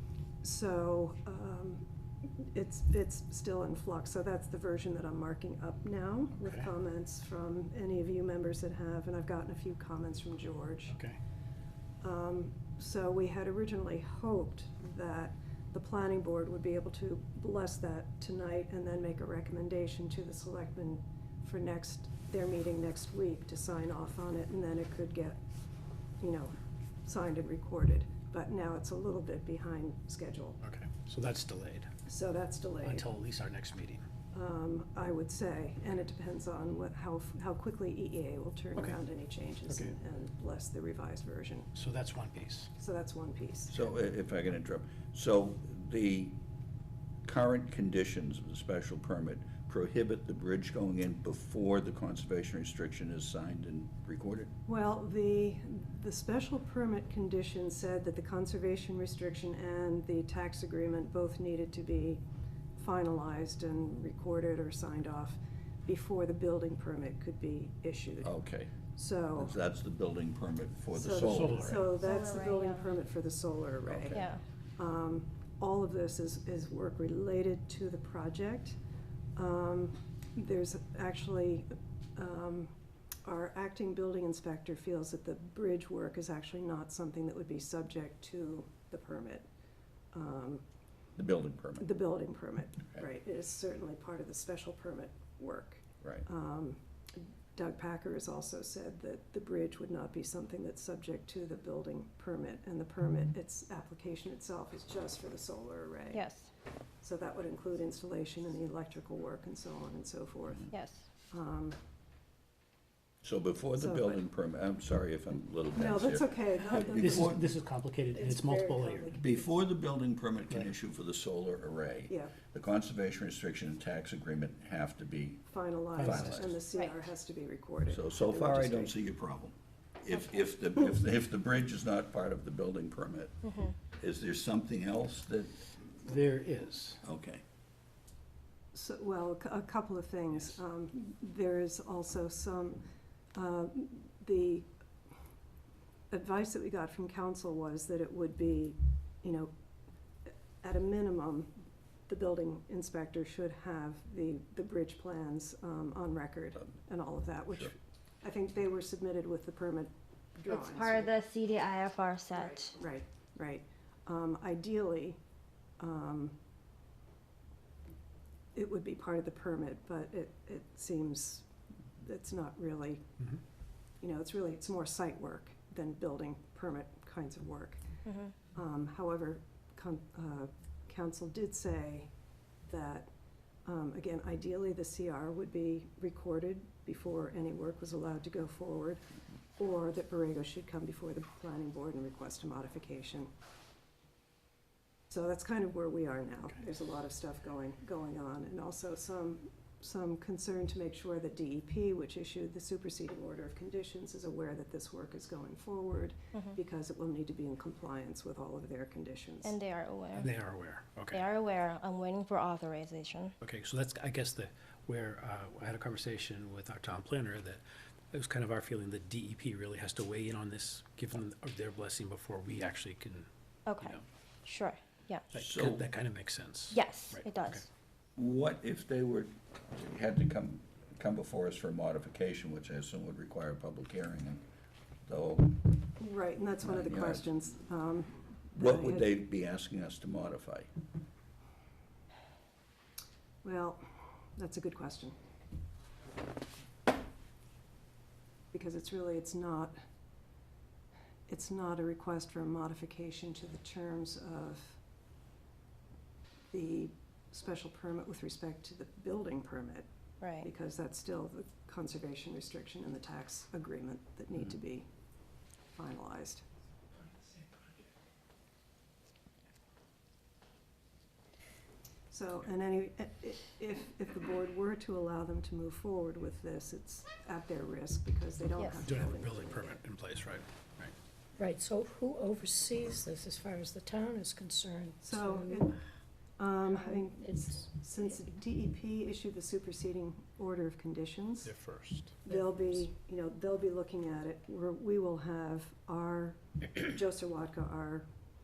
So um, it's, it's still in flux, so that's the version that I'm marking up now with Okay. comments from any of you members that have, and I've gotten a few comments from George. Okay, Um, So we had originally hoped that the planning board would be able to bless that tonight and then make a recommendation to the selectmen for next, their meeting next week to sign off on it, and then it could get, you know, signed and recorded. But now it's a little bit behind schedule, okay. So that's delayed so that's delayed, until at least our next meeting. um, I would say. And it depends on what, how, how quickly EEA will turn Okay. around any changes Okay. and and bless the revised version. So that's one piece. So that's one piece. So i- if I can interrupt, so the current conditions of the special permit prohibit the bridge going in before the conservation restriction is signed and recorded? Well, the, the special permit condition said that the conservation restriction and the tax agreement both needed to be finalized and recorded or signed off before the building permit could be issued, Okay, so. so that's the building permit Oh, for the so- solar. Solar. So that's Solar the array, building yeah. permit for the solar array. Okay. Yeah, Um, All of this is, is work related to the project. Um, There's actually, um, our acting building inspector feels that the bridge work is actually not something that would be subject to the permit, um, The building permit, the building permit, Okay. right? It is certainly part of the special permit work. right. Um, Doug Packer has also said that the bridge would not be something that's subject to the building permit, and the permit, its application itself is just for the solar array. yes, So that would include installation and the electrical work and so on and so forth. yes. Um, So before the So- building permit, I'm sorry if I'm a little No, dense that's here. okay. No, that's- This is, this is complicated and it's very multiple layered. complicated. Before the building permit can Right. issue for the solar array, Yeah, the conservation restriction and tax agreement have to be, finalized, Finalized. and the CR Right. has to be recorded. so, so with the far I don't registry. see your problem. If, if the, if, if the bridge is not part of the building permit, is there something else that, There is. okay, So, well, a cou- a couple of things. Um, There is also some, uh, the advice that we got from council was that it would be, you know, at a minimum, the building inspector should have the, the bridge plans um, on record and all of that, which Sure. I think they were submitted with the permit drawings. It's part of right? the CDIFR set. Right, right. Um, ideally, um, it would be part of the permit, but it, it seems it's not really, Mhm. you know, it's really, it's more site work than building permit kinds of work. Mm-hmm. Um, however, con- uh, council did say that, um, again, ideally, the CR would be recorded before any work was allowed to go forward, or that Borrego should come before the planning board and request a modification. So that's kind of where we are now. Okay. There's a lot of stuff going, going on, and also some, some concern to make sure that DEP, which issued the superseding order of conditions, is aware that this work is going forward, because it will need to be in compliance with all of their conditions. And they are aware. And they are aware. They Okay. are aware. I'm waiting for authorization. Okay, so that's, I guess, the, where uh, I had a conversation with our town planner that it was kind of our feeling that DEP really has to weigh in on this, give them their blessing before we actually can, you Okay, know, sure, yeah. that So- kind, that kind of makes sense. Yes, Right, it okay. does. What if they were, had to come, come before us for a modification, which I assume would require a public hearing, and though, Right, and that's one of the Nine yards. questions. um, that I what would had- they be asking us to modify? Well, that's a good question. Because it's really, it's not, it's not a request for a modification to the terms of the special permit with respect to the building permit, Right, because that's still the conservation restriction and the tax agreement that need to be finalized. So, and any, i- i- if, if the board were to allow them to move forward with this, it's at their risk because they don't Yes. have. Don't have a building permit in place, right? Right. Right, so who oversees this as far as the town is concerned? So, it- um, I think It's, since DEP issued the superseding order of conditions. They're first. they'll be, you know, they'll be looking at it, we're, we will have our, Joe Sawatka, our